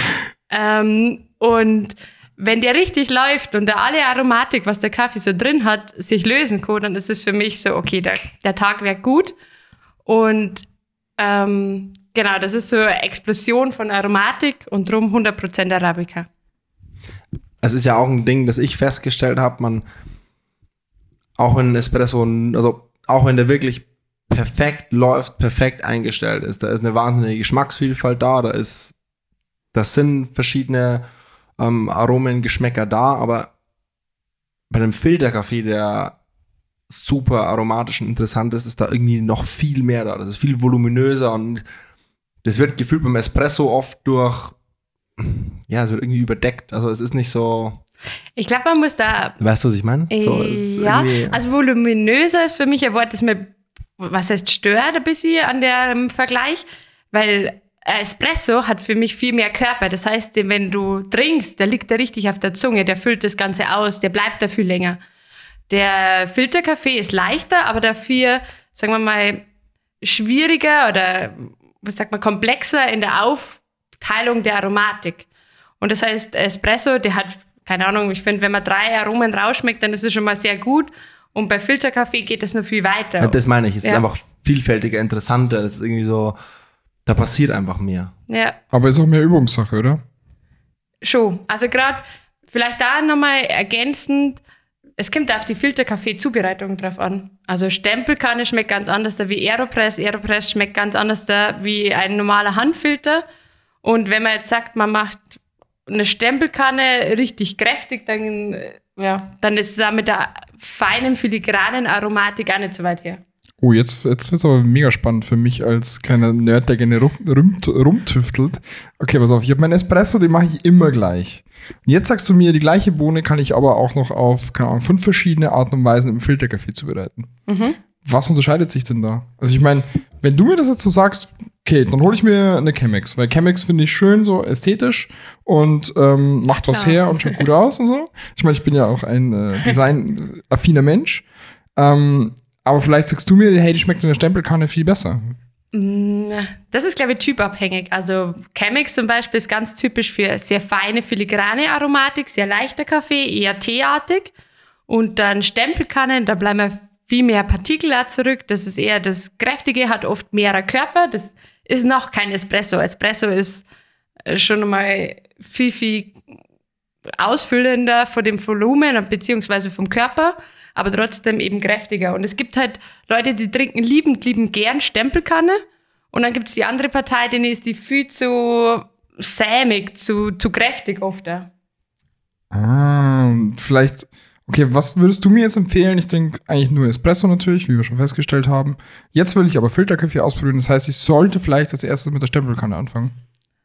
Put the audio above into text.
Ähm, und wenn der richtig läuft und der alle Aromatik, was der Kaffee so drin hat, sich lösen kann, dann ist es für mich so, okay, der, der Tag wäre gut. Und ähm, genau, das ist so eine Explosion von Aromatik und drum 100% Arabica. Es ist ja auch ein Ding, das ich festgestellt habe, man, auch wenn Espresso, also auch wenn der wirklich perfekt läuft, perfekt eingestellt ist, da ist eine wahnsinnige Geschmacksvielfalt da, da ist, das sind verschiedene ähm, Aromen, Geschmäcker da, aber bei einem Filterkaffee, der super aromatisch und interessant ist, ist da irgendwie noch viel mehr da. Das ist viel voluminöser und das wird gefühlt beim Espresso oft durch, ja, es wird irgendwie überdeckt. Also es ist nicht so. Ich glaube, man muss da. Weißt du, was ich meine? So, ja, also voluminöser ist für mich ein Wort, das mir, was heißt, stört ein bisschen an dem Vergleich, weil Espresso hat für mich viel mehr Körper. Das heißt, wenn du trinkst, der liegt da richtig auf der Zunge, der füllt das Ganze aus, der bleibt da viel länger. Der Filterkaffee ist leichter, aber dafür, sagen wir mal, schwieriger oder, was sagt man, komplexer in der Aufteilung der Aromatik. Und das heißt, Espresso, der hat, keine Ahnung, ich finde, wenn man drei Aromen rausschmeckt, dann ist es schon mal sehr gut. Und bei Filterkaffee geht es nur viel weiter. Ja, das meine ich. Es ja. ist einfach vielfältiger, interessanter. Das ist irgendwie so, da passiert einfach mehr. Ja. Aber ist auch mehr Übungssache, oder? Schon. Also gerade vielleicht da nochmal ergänzend, es kommt auf die Filterkaffee-Zubereitung drauf an. Also Stempelkanne schmeckt ganz anders da wie Aeropress. Aeropress schmeckt ganz anders da wie ein normaler Handfilter. Und wenn man jetzt sagt, man macht eine Stempelkanne richtig kräftig, dann, ja, dann ist es da mit der feinen, filigranen Aromatik auch nicht so weit her. Oh, jetzt, jetzt wird es aber mega spannend für mich als kleiner Nerd, der gerne rum, rum, rumtüftelt. Okay, pass auf, ich habe meinen Espresso, den mache ich immer gleich. Und jetzt sagst du mir, die gleiche Bohne kann ich aber auch noch auf, keine Ahnung, fünf verschiedene Arten und Weisen im Filterkaffee zubereiten. Mhm. Was unterscheidet sich denn da? Also ich meine, wenn du mir das jetzt so sagst, okay, dann hole ich mir eine Chemex, weil Chemex finde ich schön, so ästhetisch und ähm, macht was her und schaut gut aus und so. Ich meine, ich bin ja auch ein äh, designaffiner Mensch. Ähm, aber vielleicht sagst du mir, hey, die schmeckt in der Stempelkanne viel besser. Mm, das ist, glaube ich, typabhängig. Also Chemex zum Beispiel ist ganz typisch für sehr feine, filigrane Aromatik, sehr leichter Kaffee, eher teeartig. Und dann Stempelkannen, da bleiben viel mehr Partikel zurück. Das ist eher das Kräftige, hat oft mehrer Körper. Das ist noch kein Espresso. Espresso ist äh, schon mal viel, viel ausfüllender von dem Volumen beziehungsweise vom Körper aber trotzdem eben kräftiger. Und es gibt halt Leute, die trinken liebend, liebend gern Stempelkanne. Und dann gibt es die andere Partei, denen ist die viel zu sämig, zu, zu kräftig oft. Ah, vielleicht, okay, was würdest du mir jetzt empfehlen? Ich trinke eigentlich nur Espresso natürlich, wie wir schon festgestellt haben. Jetzt will ich aber Filterkaffee ausprobieren. Das heißt, ich sollte vielleicht als erstes mit der Stempelkanne anfangen.